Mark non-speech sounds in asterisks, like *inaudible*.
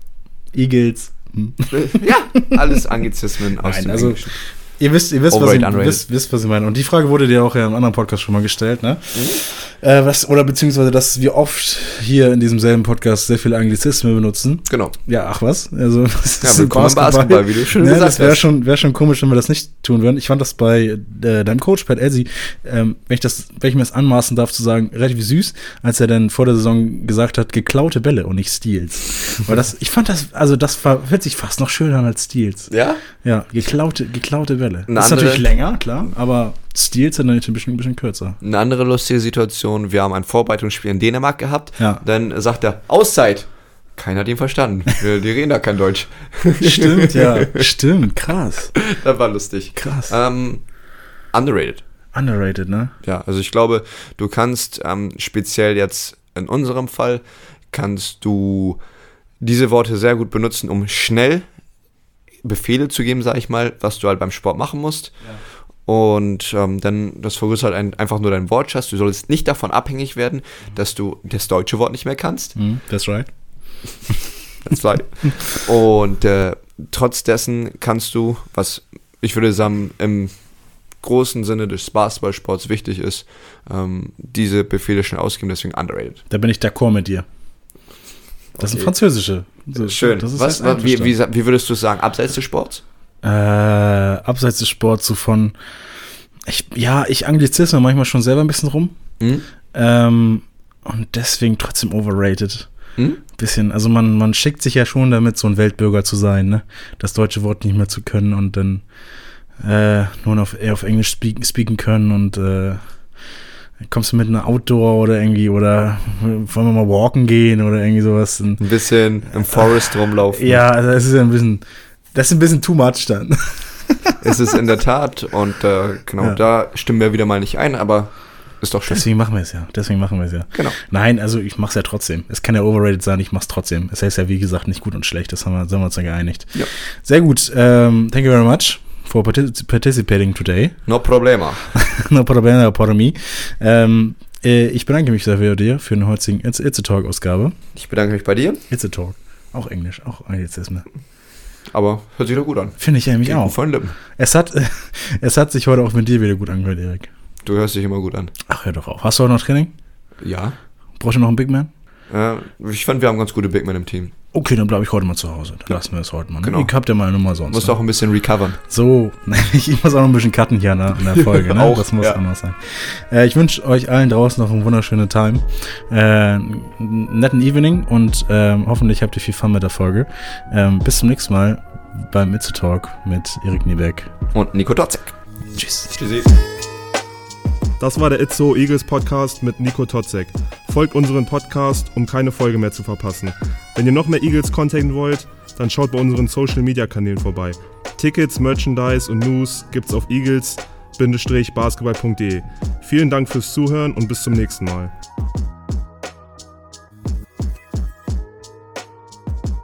Eagles. Hm. ja, alles Anglizismen aus Nein, dem also- Englischen. Ihr wisst, ihr wisst, was ich, wisst, wisst, was ich meine. Und die Frage wurde dir auch ja im anderen Podcast schon mal gestellt, ne? Mhm. Äh, was, oder beziehungsweise, dass wir oft hier in diesem selben Podcast sehr viele Anglizismen benutzen. Genau. Ja, ach was? Also, *laughs* das Ja, ist willkommen im Basketball, wie du schon ne, gesagt Das wäre hast. schon, wär schon komisch, wenn wir das nicht tun würden. Ich fand das bei äh, deinem Coach, Pat Elsie, ähm, wenn, ich das, wenn ich mir das anmaßen darf zu sagen, relativ süß, als er dann vor der Saison gesagt hat, geklaute Bälle und nicht Steals. Weil das, ich fand das, also das war, hört sich fast noch schöner an als Steals. Ja? Ja, geklaute, geklaute Bälle. Eine das ist andere- natürlich länger, klar, aber Steals sind dann ein bisschen, ein bisschen kürzer. Eine andere lustige Situation, wir haben ein Vorbereitungsspiel in Dänemark gehabt. Ja. Dann sagt er, Auszeit. Keiner hat ihn verstanden. Die reden da kein Deutsch. *laughs* Stimmt, ja. *laughs* Stimmt, krass. Das war lustig. Krass. Ähm, underrated. Underrated, ne? Ja, also ich glaube, du kannst ähm, speziell jetzt in unserem Fall, kannst du diese Worte sehr gut benutzen, um schnell Befehle zu geben, sag ich mal, was du halt beim Sport machen musst. Ja. Und ähm, dann, das vergrößert ein, einfach nur dein Wortschatz. Du solltest nicht davon abhängig werden, dass du das deutsche Wort nicht mehr kannst. Mm, that's right. *laughs* that's right. Und äh, trotz dessen kannst du, was ich würde sagen, im großen Sinne des Basketballsports wichtig ist, ähm, diese Befehle schon ausgeben, deswegen underrated. Da bin ich d'accord mit dir. Das ein französische. So, Schön. Was, was wie, wie, wie, würdest du sagen, abseits des Sports? Äh, abseits des Sports so von, ich, ja, ich anglizisme manchmal schon selber ein bisschen rum. Mhm. Ähm, und deswegen trotzdem overrated. Mhm. Bisschen, also man, man schickt sich ja schon damit, so ein Weltbürger zu sein, ne? Das deutsche Wort nicht mehr zu können und dann äh, nur noch eher auf Englisch speak, speaken können und äh, kommst du mit einer Outdoor oder irgendwie oder wollen wir mal walken gehen oder irgendwie sowas. Ein bisschen im Forest rumlaufen. Ja, also es ist ein bisschen das ist ein bisschen too much dann. *laughs* es ist in der Tat und äh, genau, ja. da stimmen wir wieder mal nicht ein, aber ist doch schön. Deswegen machen wir es ja. Deswegen machen wir es ja. Genau. Nein, also ich mache es ja trotzdem. Es kann ja overrated sein, ich mache es trotzdem. Es heißt ja, wie gesagt, nicht gut und schlecht. Das haben wir, sind wir uns ja geeinigt. Ja. Sehr gut. Ähm, thank you very much for participating today. No problema. *laughs* no problema por me. Um, ich bedanke mich sehr für dir für den heutigen It's, It's a Talk Ausgabe. Ich bedanke mich bei dir. It's a Talk. Auch Englisch, auch Anglizismen. Aber hört sich doch gut an. Finde ich nämlich auch. Von Lippen. Es hat, *laughs* es hat sich heute auch mit dir wieder gut angehört, Erik. Du hörst dich immer gut an. Ach, hör doch auf. Hast du heute noch Training? Ja. Brauchst du noch einen Big Man? Ich fand, wir haben ganz gute Big Men im Team. Okay, dann bleibe ich heute mal zu Hause. Dann ja. lassen wir es heute mal. Ne? Genau. Ich hab ja mal Nummer sonst. Musst ne? auch ein bisschen recovern. So, *laughs* ich muss auch noch ein bisschen cutten hier ne, in der Folge. Ne? *laughs* auch, das muss ja. auch noch sein. Äh, ich wünsche euch allen draußen noch eine wunderschöne Time. Äh, netten Evening und äh, hoffentlich habt ihr viel Fun mit der Folge. Ähm, bis zum nächsten Mal beim Itze Talk mit Erik Niebeck und Nico Totzek. Tschüss. Tschüssi. Das war der Itzo Eagles Podcast mit Nico Totzek. Folgt unseren Podcast, um keine Folge mehr zu verpassen. Wenn ihr noch mehr Eagles Content wollt, dann schaut bei unseren Social Media Kanälen vorbei. Tickets, Merchandise und News gibt's auf eagles-basketball.de. Vielen Dank fürs Zuhören und bis zum nächsten Mal.